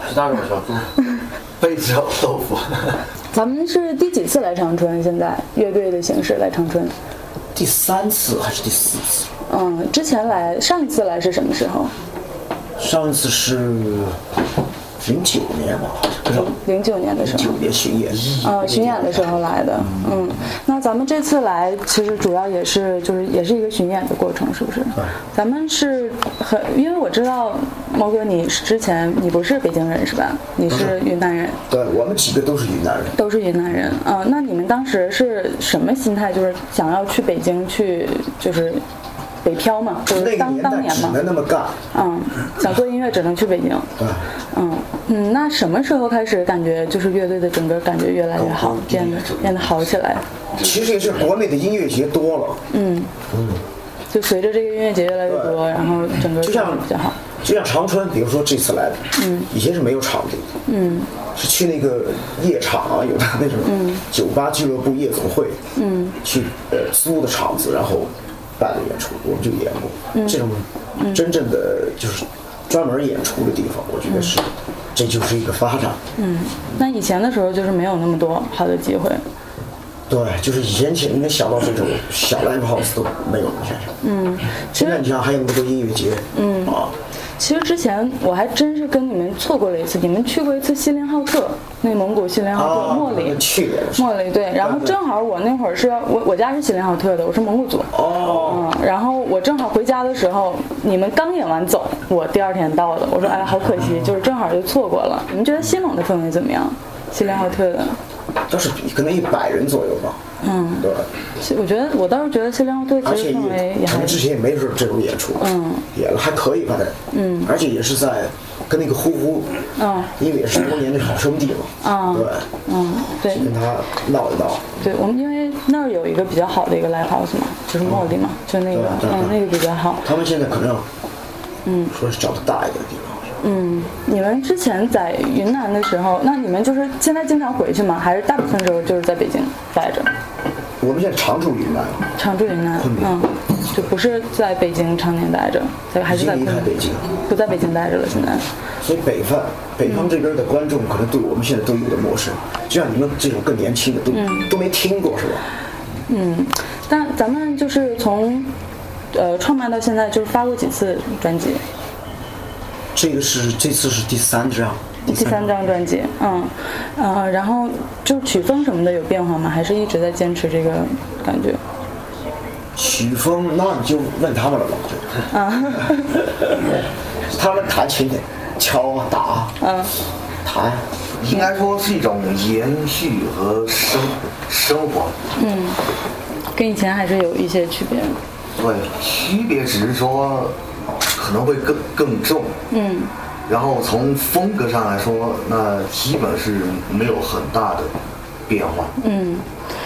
吉他手小苏，贝斯手豆腐。咱们是第几次来长春？现在乐队的形式来长春？第三次还是第四次？嗯，之前来上一次来是什么时候？上一次是零九年吧，好像零九年的时零候九。年巡演，呃，巡演的时候来的，嗯，那咱们这次来，其实主要也是就是也是一个巡演的过程，是不是？咱们是很，因为我知道猫哥你是之前你不是北京人是吧？你是云南人，对我们几个都是云南人，都是云南人，嗯、那你们当时是什么心态？就是想要去北京去，就是北漂嘛，就那是个当年当代年只嘛，能那么干， 嗯，想做音乐只能去北京，对，嗯嗯，那什么时候开始感觉就是乐队的整个感觉越来越好，变得变得好起来？其实也是国内的音乐节多了，就随着这个音乐节越来越多，然后整个就像比较好。就像长春，比如说这次来的，嗯，以前是没有场地的，嗯，是去那个夜场啊，有的那种酒吧俱乐部夜总会，嗯，去呃租的场子，然后办的演出，我们就演过、这种真正的就是专门演出的地方，我觉得是、这就是一个发展，嗯那以前的时候就是没有那么多好的机会，对，就是以前前你能想到这种小 live house 都没有，现在，嗯，现在你像还有那么多音乐节，嗯啊，其实之前我还真是跟你们错过了一次，你们去过一次锡林浩特，内蒙古锡林浩特，啊，莫里，去年是莫里对，然后对对正好我那会儿是要我我家是锡林浩特的，我是蒙古族，哦。嗯，然后我正好回家的时候，你们刚演完走，我第二天到的，我说哎好可惜，就是正好就错过了。你们觉得西蒙的氛围怎么样？锡林浩特的，都是可能一百人左右吧。嗯，对，其实我觉得我倒是觉得锡林浩特而其且实氛围也也我还们之前也没有这种演出，嗯，演了还可以吧，反正，嗯，而且也是在跟那个呼呼，嗯，因为也是多年的好兄弟嘛，嗯对，嗯，对跟他闹一闹，对，我们因为那儿有一个比较好的一个 live house 嘛，就是茉莉嘛，就那个对，对嗯，对那个比较好。他们现在可能，嗯，说是找个大一点的地方，嗯，你们之前在云南的时候，那你们就是现在经常回去吗？还是大部分时候就是在北京待着，我们现在常住云南，常住云南？昆明嗯，就不是在北京常年待着，在还已是在经离昆开北明，京，不在北京待着了。现在，所以北方北嗯方这边的观众可能对我们现在都有点陌生，就像你们这种更年轻的都嗯都没听过是吧？但咱们就是从呃创办到现在，就是发过几次专辑？这个是这次是第三啊张，第三张专辑，嗯，呃，然后就曲风什么的有变化吗？还是一直在坚持这个感觉？曲风，那你就问他们了吧。啊，他们弹琴的，敲啊打啊，嗯，弹，啊应该说是一种延续和生生活，跟以前还是有一些区别。对，区别只是说可能会更更重，嗯，然后从风格上来说，那基本是没有很大的变化，